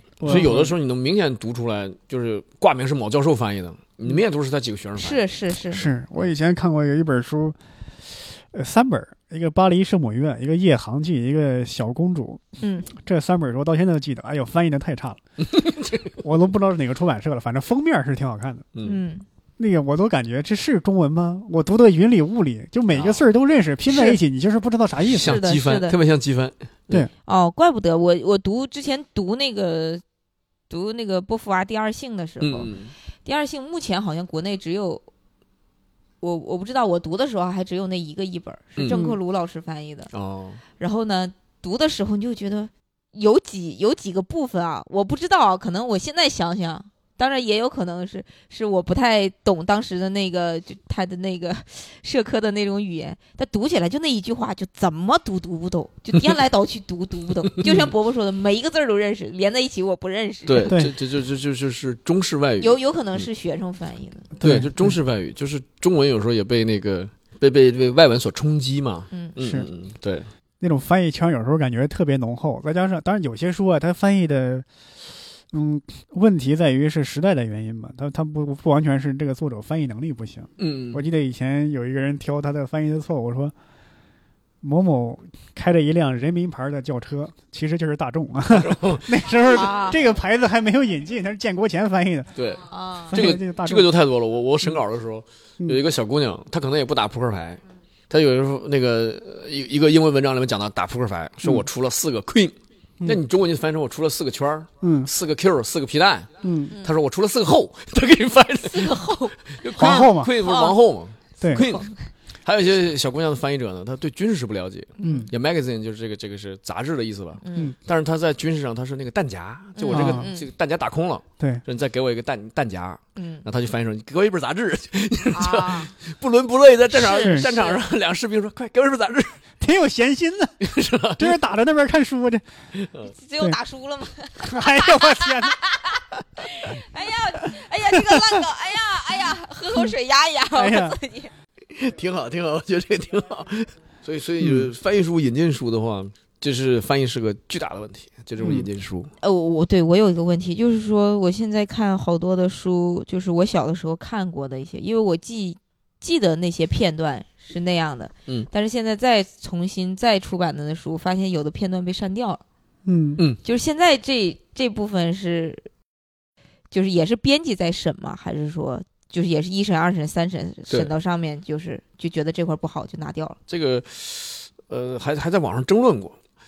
我所以有的时候你能明显读出来，就是挂名是某教授翻译的，你明显读是他几个学生翻译的。是是是，是我以前看过有一本书，呃，三本儿，一个《巴黎圣母院》，一个《夜航记》，一个《小公主》，嗯，这三本书我到现在都记得，哎呦，翻译的太差了，我都不知道是哪个出版社了，反正封面是挺好看的。嗯，嗯，那个我都感觉这是中文吗？我读的云里雾里，就啊每个字儿都认识，拼在一起你就是不知道啥意思。像是的机是翻，的特别像机翻。哦，怪不得我我读之前读那个读那个波伏娃第二性的时候，嗯，第二性目前好像国内只有。我我不知道，我读的时候还只有那一个译本，是郑克嗯鲁老师翻译的。哦，然后呢，读的时候你就觉得有几有几个部分啊，我不知道，可能我现在想想，当然也有可能是是我不太懂当时的那个就他的那个社科的那种语言，但读起来就那一句话就怎么读读不懂，就颠来倒去读读 不懂，就像伯伯说的，每一个字儿都认识，连在一起我不认识。对，对这这这这这就是中式外语，有有可能是学生翻译的，对，就中式外语，就是中文有时候也被那个被被被外文所冲击嘛。嗯，嗯是嗯，嗯对，那种翻译腔，有时候感觉特别浓厚。再加上，当然有些书啊，它翻译的，嗯，问题在于是时代的原因吧，它它不不完全是这个作者翻译能力不行。嗯我记得以前有一个人挑他的翻译的错误，说某某开着一辆人民牌的轿车，其实就是大众 啊。那时嗯候啊这个牌子还没有引进，它是建国前翻译的。对，啊， 这个翻译的大众这个就太多了。我我审稿的时候，嗯有一个小姑娘，她可能也不打扑克牌，她有时候那个呃一一个英文文章里面讲到打扑克牌，说我出了四个 queen，嗯那你中文就翻译成我出了四个圈儿嗯四个 q，四个皮带。嗯，嗯她说我出了四个后， 她给你翻译成四个后皇后嘛 queen 不是王后嘛对， ，queen。还有一些小姑娘的翻译者呢，她对军事不了解，嗯也 magazine 就是这个这个是杂志的意思吧？嗯但是他在军事上他是那个弹夹，就我这个、嗯这个弹夹打空了，对，说你再给我一个弹弹夹， 嗯然后他就翻译成你给我一本杂志， 啊，不伦不类，在战场是战场上两个士兵说快给我一本杂志， 挺有闲心的，这是打着那边看书这，最后打输了吗？哎呀我天哪！哎呀，哎呀，这个 烂梗，哎呀，哎呀，喝口水压一 压，哎呀我自己。挺好挺好，我觉得这个挺好。所以所以、呃嗯翻译书引进书的话，这是翻译是个巨大的问题，就这种引进书，呃，我我对我有一个问题，就是说我现在看好多的书，就是我小的时候看过的一些，因为我记记得那些片段是那样的，嗯，但是现在再重新再出版的那书，发现有的片段被删掉了，嗯就是现在这这部分是，就是也是编辑在审吗？还是说？就是也是一审、二审、三审对审到上面，就是就觉得这块不好就拿掉了。这个呃还还在网上争论过，